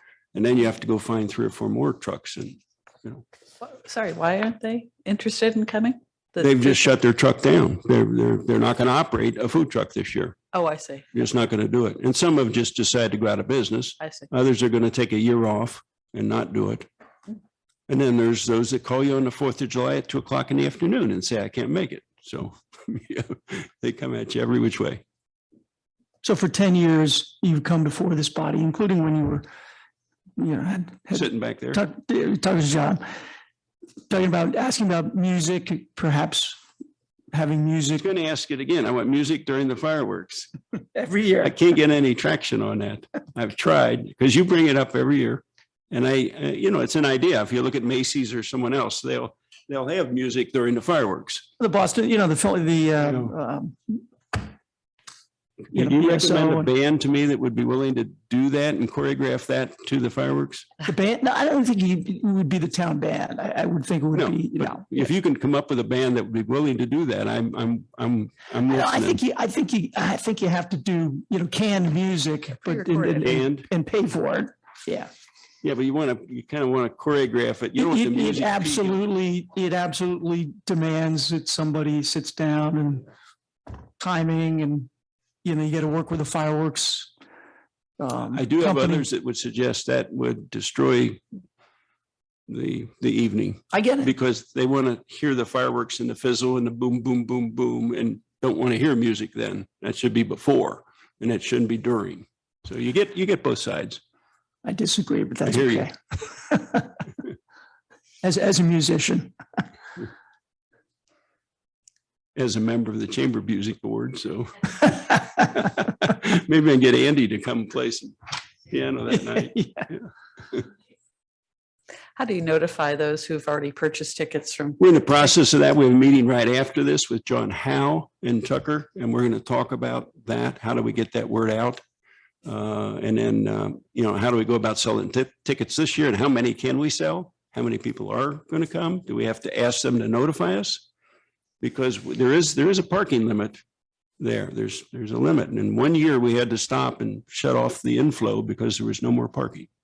And then you have to go find three or four more trucks and Wh- Sorry, why aren't they interested in coming? The- they've the- just shut their truck down. They're, they're, they're not going to operate a food truck this year. Oh, I see, They're just not going to do it. And some have just decided to go out of business. I see. Others are going to take a year off and not do it. And then there's those that call you on the Fourth of July at two o'clock in the afternoon and say, I can't make it. So yeah, they come at you every which way. So for ten years, you've come before this body, including when you were, you know, had, had Sitting back there. Tuck, Tucker's job. Talking about, asking about music, perhaps having I was music going to ask it again. I want music during the fireworks. every I year. can't get any traction on that. I've tried because you bring it up every year. And I, uh, you know, it's an idea. If you look at Macy's or someone else, they'll, they'll have music during the fireworks. The Boston, you know, the, Phil- the, I uh, know. um, Would Yeah, you yeah, so- recommend a band to me that would be willing to do that and choreograph that to the fireworks? the band, no, I don't think you- it would be the town band. I, I would think it No, would be, but no. If you can come up with a band that would be willing to do that, I'm, I'm, I'm, I'm No, I listening. think you, I think you, I think you have to do, you know, canned music, but, and- Pre-recorded. and, And, and pay for it. Yeah. yeah, but you want to, you kind of want to choreograph it. You don't want the It- It music. it peaking. absolutely, it absolutely demands that somebody sits down and timing and, you know, you got to work with the fireworks. um, I do have company. others that would suggest that would destroy the, the evening I get it. because they want to hear the fireworks and the fizzle and the boom, boom, boom, boom, and don't want to hear music then. That should be before and it shouldn't be during. So you get, you get both sides. I disagree, but that's hear you. okay. As, as a musician, As a member of the Chamber Music Board, so maybe I can get Andy to come play some piano that night. How do you notify those who've already purchased tickets from? We're in the process of that. We have a meeting right after this with John Howe and Tucker, and we're going to talk about that. How do we get that word out? Uh, And then, um, you know, how do we go about selling ti- tickets this year and how many can we sell? How many people are going to come? Do we have to ask them to notify us? Because there is, there is a parking limit there. There's, there's a limit. And in one year, we had to stop and shut off the inflow because there was no more parking.